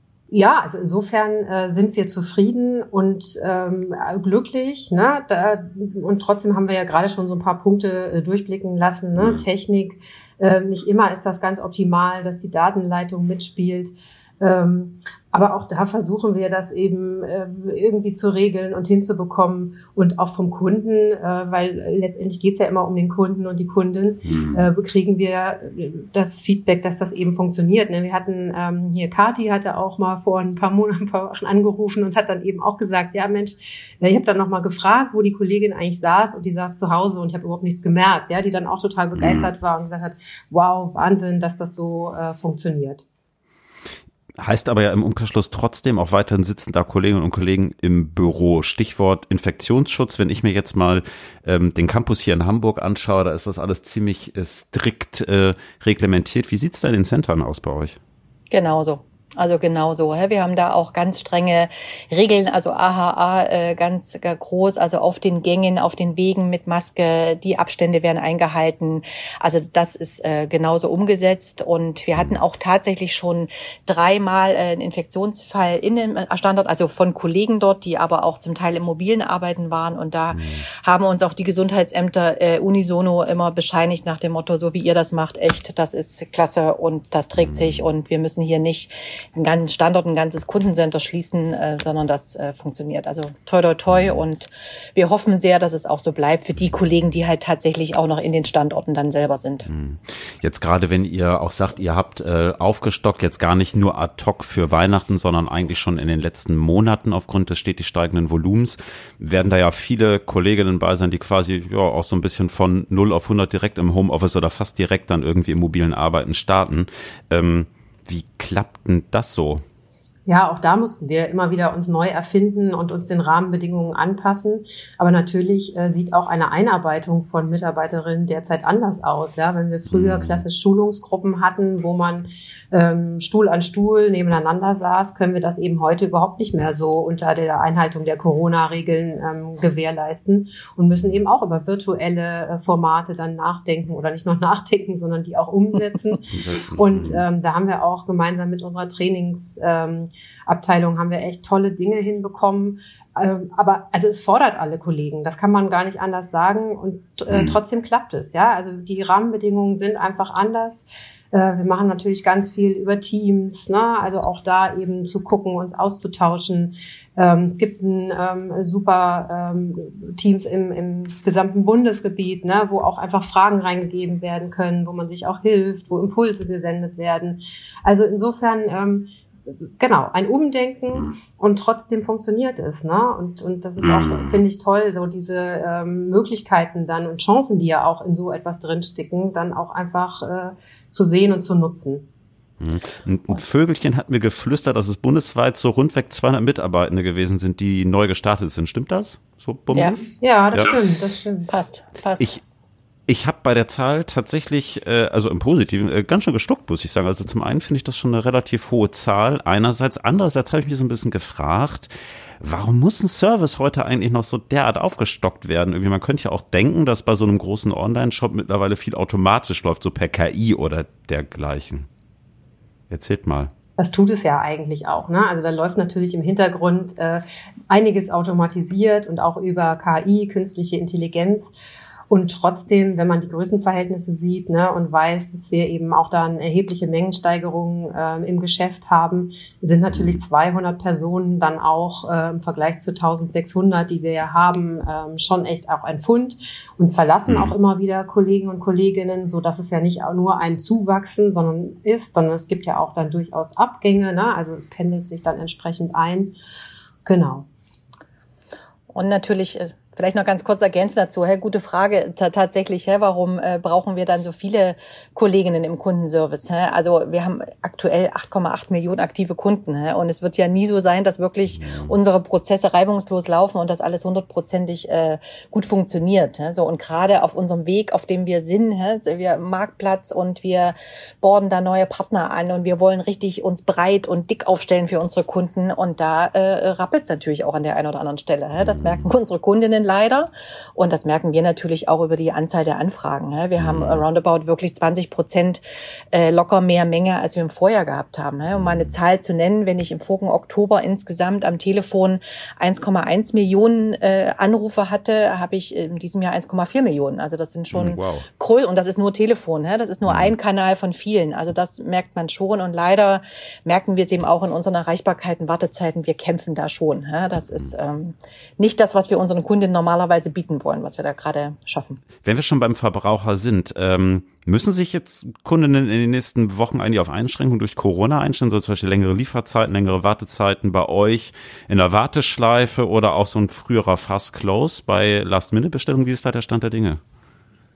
Ja, also insofern äh, sind wir zufrieden und ähm, glücklich. Ne? Da, und trotzdem haben wir ja gerade schon so ein paar Punkte äh, durchblicken lassen. Ne? Mhm. Technik, äh, nicht immer ist das ganz optimal, dass die Datenleitung mitspielt. Ähm, aber auch da versuchen wir das eben äh, irgendwie zu regeln und hinzubekommen und auch vom Kunden, äh, weil letztendlich geht's ja immer um den Kunden und die Kunden, mhm. äh, kriegen wir das Feedback, dass das eben funktioniert. Ne? Wir hatten ähm, hier Kati hatte auch mal vor ein paar Monaten, ein paar Wochen angerufen und hat dann eben auch gesagt, ja Mensch, ich habe dann noch mal gefragt, wo die Kollegin eigentlich saß und die saß zu Hause und ich habe überhaupt nichts gemerkt, ja, die dann auch total begeistert mhm. war und gesagt hat, wow, Wahnsinn, dass das so äh, funktioniert. Heißt aber ja im Umkehrschluss trotzdem auch weiterhin sitzen da Kolleginnen und Kollegen im Büro. Stichwort Infektionsschutz. Wenn ich mir jetzt mal ähm, den Campus hier in Hamburg anschaue, da ist das alles ziemlich äh, strikt äh, reglementiert. Wie sieht's da in den Centern aus bei euch? Genauso. Also genauso. Wir haben da auch ganz strenge Regeln, also AHA äh, ganz groß, also auf den Gängen, auf den Wegen mit Maske, die Abstände werden eingehalten. Also das ist äh, genauso umgesetzt. Und wir hatten auch tatsächlich schon dreimal äh, einen Infektionsfall in dem Standort, also von Kollegen dort, die aber auch zum Teil im mobilen Arbeiten waren. Und da mhm. haben uns auch die Gesundheitsämter unisono immer bescheinigt nach dem Motto, so wie ihr das macht, echt, das ist klasse und das trägt sich und wir müssen hier nicht einen ganzen Standort, ein ganzes Kundencenter schließen, äh, sondern das äh, funktioniert. Also toi toi toi und wir hoffen sehr, dass es auch so bleibt für die Kollegen, die halt tatsächlich auch noch in den Standorten dann selber sind. Hm. Jetzt gerade, wenn ihr auch sagt, ihr habt äh, aufgestockt, jetzt gar nicht nur ad hoc für Weihnachten, sondern eigentlich schon in den letzten Monaten aufgrund des stetig steigenden Volumens, werden da ja viele Kolleginnen bei sein, die quasi ja auch so ein bisschen von 0 auf 100 direkt im Homeoffice oder fast direkt dann irgendwie im mobilen Arbeiten starten. Ähm, wie klappt denn das so? Ja, auch da mussten wir immer wieder uns neu erfinden und uns den Rahmenbedingungen anpassen. Aber natürlich äh, sieht auch eine Einarbeitung von Mitarbeiterinnen derzeit anders aus. Ja, wenn wir früher mhm. klassisch Schulungsgruppen hatten, wo man ähm, Stuhl an Stuhl nebeneinander saß, können wir das eben heute überhaupt nicht mehr so unter der Einhaltung der Corona-Regeln ähm, gewährleisten und müssen eben auch über virtuelle äh, Formate dann nachdenken oder nicht nur nachdenken, sondern die auch umsetzen. und ähm, da haben wir auch gemeinsam mit unserer Trainings ähm, Abteilung haben wir echt tolle Dinge hinbekommen. Ähm, aber also es fordert alle Kollegen, das kann man gar nicht anders sagen und äh, mhm. trotzdem klappt es. Ja, also die Rahmenbedingungen sind einfach anders. Äh, wir machen natürlich ganz viel über Teams, ne? also auch da eben zu gucken, uns auszutauschen. Ähm, es gibt ein ähm, super ähm, Teams im, im gesamten Bundesgebiet, ne? wo auch einfach Fragen reingegeben werden können, wo man sich auch hilft, wo Impulse gesendet werden. Also insofern ähm, genau, ein Umdenken mhm. und trotzdem funktioniert es. Ne? Und, und das ist auch, mhm. finde ich, toll, so diese ähm, Möglichkeiten dann und Chancen, die ja auch in so etwas drinstecken, dann auch einfach äh, zu sehen und zu nutzen. Mhm. Ein Vögelchen hat mir geflüstert, dass es bundesweit so rundweg 200 Mitarbeitende gewesen sind, die neu gestartet sind. Stimmt das? So ja. ja, das ja. stimmt, das stimmt. Passt, passt. Ich, ich habe bei der Zahl tatsächlich, äh, also im Positiven, äh, ganz schön gestuckt, muss ich sagen. Also zum einen finde ich das schon eine relativ hohe Zahl. Einerseits, andererseits habe ich mich so ein bisschen gefragt, warum muss ein Service heute eigentlich noch so derart aufgestockt werden? Irgendwie, man könnte ja auch denken, dass bei so einem großen Online-Shop mittlerweile viel automatisch läuft, so per KI oder dergleichen. Erzählt mal. Das tut es ja eigentlich auch. Ne? Also da läuft natürlich im Hintergrund äh, einiges automatisiert und auch über KI, künstliche Intelligenz. Und trotzdem, wenn man die Größenverhältnisse sieht ne, und weiß, dass wir eben auch da eine erhebliche Mengensteigerung äh, im Geschäft haben, sind natürlich 200 Personen dann auch äh, im Vergleich zu 1600, die wir ja haben, äh, schon echt auch ein Fund. Uns verlassen auch immer wieder Kollegen und Kolleginnen, so dass es ja nicht nur ein Zuwachsen sondern ist, sondern es gibt ja auch dann durchaus Abgänge. Ne? Also es pendelt sich dann entsprechend ein. Genau. Und natürlich äh, Vielleicht noch ganz kurz ergänzen dazu. Hey, gute Frage tatsächlich. Hey, warum äh, brauchen wir dann so viele Kolleginnen im Kundenservice? Hä? Also wir haben aktuell 8,8 Millionen aktive Kunden. Hä? Und es wird ja nie so sein, dass wirklich unsere Prozesse reibungslos laufen und das alles hundertprozentig äh, gut funktioniert. Hä? So und gerade auf unserem Weg, auf dem wir sind, hä? wir Marktplatz und wir borden da neue Partner an und wir wollen richtig uns breit und dick aufstellen für unsere Kunden. Und da äh, rappelt es natürlich auch an der einen oder anderen Stelle. Hä? Das merken unsere Kundinnen Kunden leider. Und das merken wir natürlich auch über die Anzahl der Anfragen. Wir haben mhm. roundabout wirklich 20 Prozent äh, locker mehr Menge, als wir im Vorjahr gehabt haben. Um mal eine Zahl zu nennen, wenn ich im vorigen Oktober insgesamt am Telefon 1,1 Millionen äh, Anrufe hatte, habe ich in diesem Jahr 1,4 Millionen. Also das sind schon mhm, wow. Und das ist nur Telefon. Das ist nur mhm. ein Kanal von vielen. Also das merkt man schon und leider merken wir es eben auch in unseren Erreichbarkeiten, Wartezeiten. Wir kämpfen da schon. Das ist ähm, nicht das, was wir unseren Kunden normalerweise bieten wollen, was wir da gerade schaffen. Wenn wir schon beim Verbraucher sind, ähm, müssen sich jetzt Kundinnen in den nächsten Wochen eigentlich auf Einschränkungen durch Corona einstellen, so zum Beispiel längere Lieferzeiten, längere Wartezeiten bei euch in der Warteschleife oder auch so ein früherer Fast Close bei Last-Minute-Bestellungen? Wie ist da der Stand der Dinge?